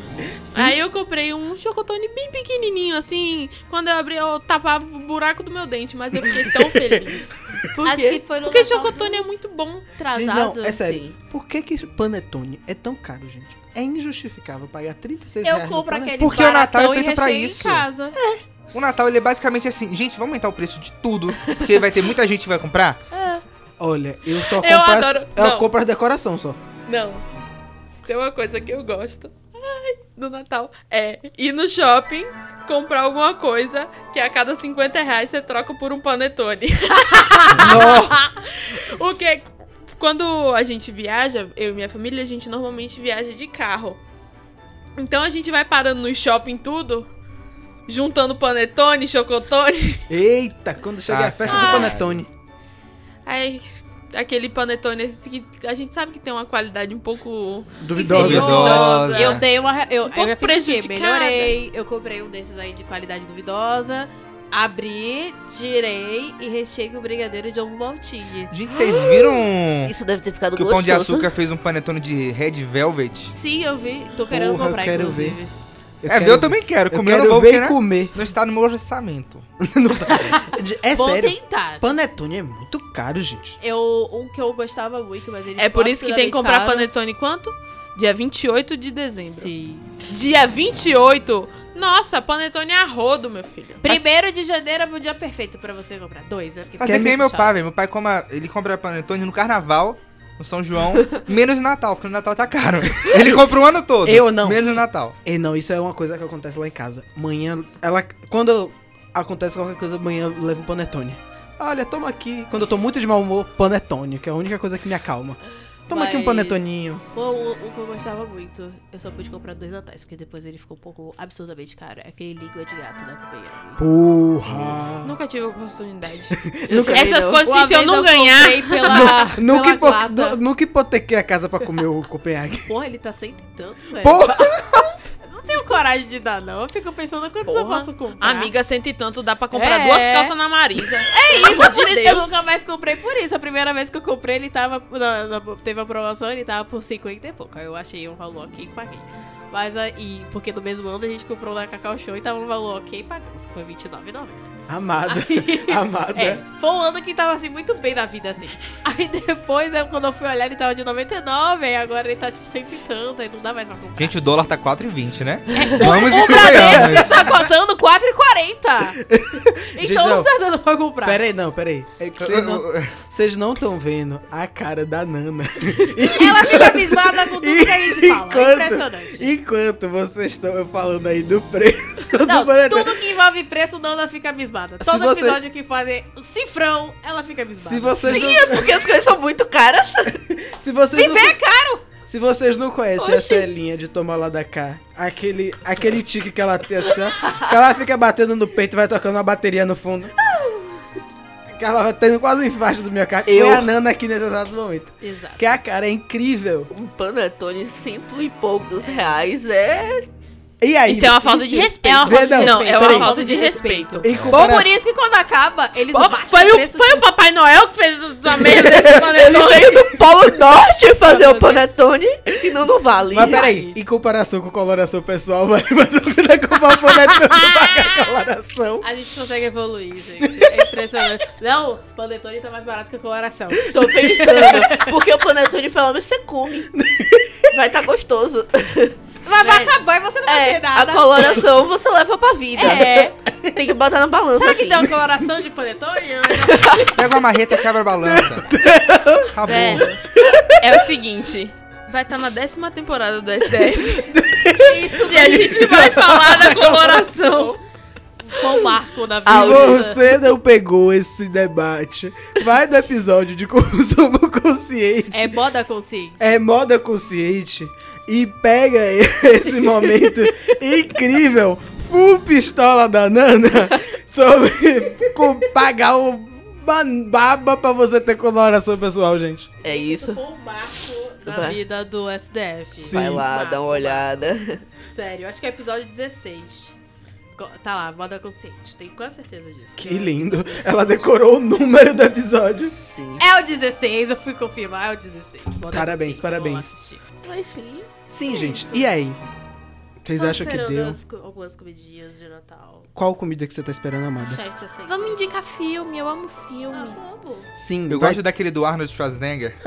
Aí eu comprei um chocotone bem pequenininho, assim. Quando eu abri, eu tapava o buraco do meu dente, mas eu fiquei tão feliz. Por Acho quê? que foi no Porque Natal chocotone é muito bom. Gente, atrasado. não, é sério. Sim. Por que que panetone é tão caro, gente? É injustificável pagar 36 Eu reais no compro panetone. aquele É, Porque o Natal é baratão e feito pra recheio em isso. casa. O Natal ele é basicamente assim, gente, vamos aumentar o preço de tudo, porque vai ter muita gente que vai comprar. Olha, eu só Eu compro, as, adoro- eu não. compro as decoração só. Não. Se tem uma coisa que eu gosto ai, do Natal é ir no shopping, comprar alguma coisa que a cada 50 reais você troca por um panetone. o que? Quando a gente viaja, eu e minha família, a gente normalmente viaja de carro. Então a gente vai parando no shopping tudo, juntando panetone, chocotone. Eita, quando chega Ah, a festa do cara. panetone. Aí aquele panetone assim que a gente sabe que tem uma qualidade um pouco Duvidosa. Duvidosa. Duvidosa. Eu dei uma. re- Eu, Um pouco eu fiz o quê? prejudicada. melhorei. Eu comprei um desses aí de qualidade duvidosa. Abri, tirei e recheei com brigadeiro de ovo maltinho. Gente, vocês viram Isso deve ter ficado que o gostoso. Pão de Açúcar fez um panetone de Red Velvet? Sim, eu vi. Tô querendo Porra, eu comprar, quero inclusive. é, eu também quero, Eu comer eu quero não vou, ver porque e né, comer. não está no meu orçamento. De- É Vou sério, tentar. panetone é muito caro, gente. Eu, um que eu gostava muito, mas ele É por isso que tem que comprar panetone. panetone quanto? Dia 28 de dezembro. Sim. Dia 28? Nossa, panetone é arrodo, meu filho. Primeiro de janeiro é o dia perfeito pra você comprar. Dois, é porque Mas é tem que nem muito meu chá. pai, velho. Meu pai coma, ele compra panetone no carnaval, no São João, menos no Natal, porque no Natal tá caro. Ele compra o ano todo. Eu não. Menos no Natal. E não, isso é uma coisa que acontece lá em casa. Manhã, ela. Quando acontece qualquer coisa, amanhã eu levo um panetone. Olha, toma aqui. Quando eu tô muito de mau humor, panetone, que é a única coisa que me acalma. Toma aqui um Mas- panetoninho. Pô, o, o que eu gostava muito, eu só pude comprar dois natais, porque depois ele ficou um pouco absurdamente caro. É aquele língua de gato da companheira. Porra! Nunca tive oportunidade. Nunca vi, Essas não. coisas, Uma assim, se eu vez não ganhar. comprei Pela, Nunca, pela hipo- guata. nu- nunca hipotequei a casa pra comer o Copenhague. Porra, ele tá cento e tanto, velho. Porra! Eu Não tenho coragem de dar, não. Eu fico pensando quantos eu Porra. posso comprar. Amiga, cento e tanto, dá pra comprar Tá. É. duas calças na Marisa. É Isso, por de isso, eu Deus. nunca mais comprei por isso. A primeira vez que eu comprei, ele tava. na- na- teve a promoção, ele tava por 50 e pouco. Aí eu achei um valor ok e paguei. Mas aí, porque no mesmo ano a gente comprou na Cacau Show e tava um valor ok e pagamos, que foi R$29,90. Amada. Aí- Amada. É, foi um ano que tava assim, muito bem na vida, assim. Aí depois, eu- quando eu fui olhar, ele tava de 99, aí agora ele tá tipo cento e tanto, aí não dá mais pra comprar. Gente, o dólar tá 4,20, né? É, Vamos e Bradesco convenhamos. está tá cotando 4,40. Gente, Então não. não tá dando pra comprar. Pera aí, não, pera aí. É que vocês não- Vocês não estão vendo a cara da Nana. Ela fica abismada com tudo que a gente fala. É Enquanto- impressionante. Enquanto vocês estão falando aí do preço do Não, panetone. tudo que envolve preço, Nana fica abismada. Se Todo você- episódio que fazem cifrão, ela fica abismada. Se vocês não, Porque as coisas são muito caras. se vocês não, Viver é caro. se vocês não conhecem essa linha de tomar lá da cá, aquele aquele tique que ela tem assim, ó, que ela fica batendo no peito e vai tocando uma bateria no fundo. Que ela vai tendo quase um infarto do meu carro. Eu Eu- a Nana aqui nesse exato momento. Exato. Que a cara é incrível. Um panetone cento e poucos reais é... E aí? Isso é uma falta de Isso respeito. é uma falta de não, respeito. é Peraí. uma falta de respeito. Em Bom, comparação- por isso que quando acaba, eles Ó, baixam um- foi, o, preço foi o Papai Noel que fez essa merda desse Ele planeta. veio do Polo Norte fazer o panetone, senão não vale. Mas peraí, em comparação com coloração pessoal, vale mais a pena comprar o panetone do que a coloração. A gente consegue evoluir, gente. É impressionante. Não, o panetone tá mais barato que o coração. Tô pensando. Porque o panetone, pelo menos, você come. Vai tá gostoso. Mas vai acabar e você não vai É, ter nada. a coloração você leva pra vida. É. Tem que botar na balança, Será que assim. tem uma coloração de panetone? Pega uma marreta e quebra a balança. Acabou. Velho, é o seguinte. Vai estar na décima temporada do SDF. Isso e a gente vai falar da coloração. foi um marco na Ah, Se vida. você não pegou esse debate, vai no episódio de consumo consciente. É moda consciente. É, moda consciente. E pega esse momento incrível, full pistola da Nana, sobre com- pagar o ban- baba pra você ter coloração pessoal, gente. É isso. Foi um marco na Vai. vida do SDF. Sim. Vai lá, um Marco, dá um uma olhada. marco. Sério, acho que é episódio 16. Co- Tá lá, moda consciente. Tenho quase certeza disso. Que lindo. Ela decorou o número do episódio. Sim. É o 16, eu fui confirmar, é o 16. Moda Parabéns, consciente, parabéns. vou lá assistir. Mas sim. Sim, gente. E aí? Vocês Só acham que esperando deu? as co- algumas comidinhas de Natal. Qual comida que você tá esperando, Amada? Já está sem. Vamos indicar filme, eu amo filme. Ah, vamos. Sim, Eu vai- gosto daquele do Arnold Schwarzenegger.